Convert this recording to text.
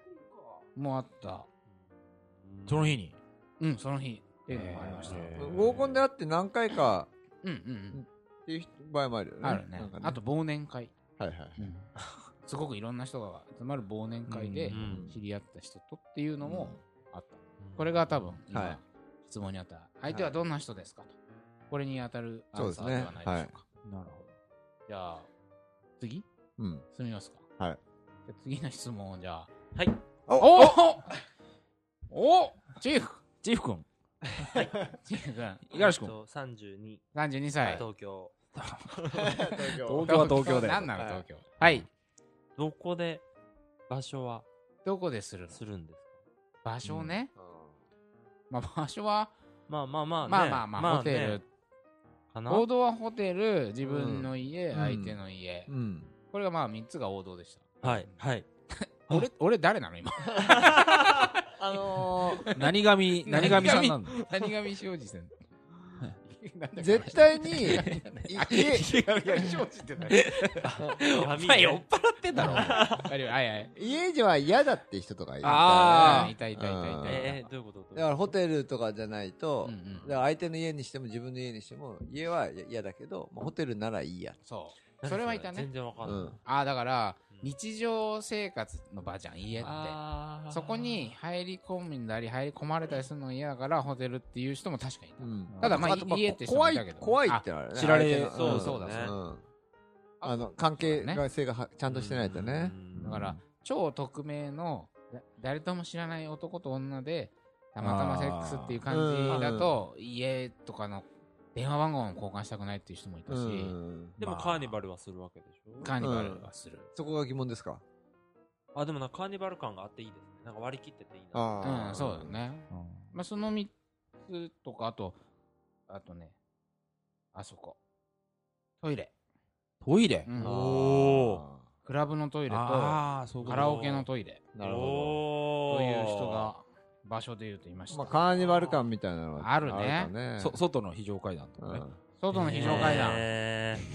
もうあった。その日にうん、その日っていうのもありました。へー合コンで会って何回かうんうんっていう場合もあるようねん。。あるねなんか。あと、忘年会。はいはい。すごくいろんな人が集まる忘年会でうん知り合った人とっていうのもあった。これが多分今、はい質問にあった相手はどんな人ですかと。これに当たるアンサーそうでですねはないでしょうか。なるほじゃあ、次うん。進みますか。はいじゃあ次の質問をじゃあ。はい。おおおチーフジーフ君チーフ君、五十嵐君えっと32、 32歳。東京。東東京は東京だよ何なの東京。はい。どこで場所はどこでするのするんですか場所ね。まあ場所は、まあまあまあね。まあまあまあ、ホテルね。かな王道はホテル、自分の家、うん相手の家。うん。これがまあ3つが王道でしはい。はい。た。俺、俺誰なの今。あの 何神何神さんなんだ何が庄司さん。 ー、絶対に、い家、庄司って何紙おね前酔っ払ってんだろお前はいはい。家じゃ嫌だって人とかいるからねあーいたいたいたいた えー、どういうことどういうことだからホテルとかじゃないと、うんうんだから相手の家にしても自分の家にしても家は嫌だけど、まあ、ホテルならいいや、そう。何それはいたね全。然わかうんない。んああ、だからうん、日常生活の場じゃん、家って。あーそこに、入り込んだり、入り込まれたりするのが嫌だから、ホテルっていう人も確かにいた。ただまあと家って人も怖いたけいど怖いってのはあるねあ知られ相手のそうんそうだねんあの関係が性がはちゃんとしてないとねうんだから、超匿名の、だ誰とも知らない男と女で、たまたまセックスっていう感じだと、家とかの電話番号も交換したくないっていう人もいたし、うんでもまあカーニバルはするわけでしょカーニバルはする。そこが疑問ですかあ、でもなんかカーニバル感があっていいですね。なんか割り切ってていいな。うん、ああそうだよね。まあ、その3つとか、あと、あとね、あそこ。トイレ。トイレうんおークラブのトイレと、カああ、そういうことラオケのトイレ。なるほどという人が、場所で言うといましどた。まあカーニバル感みたいなのはあるねかねそ外の非常階段とかうね。ん外の非常階段、え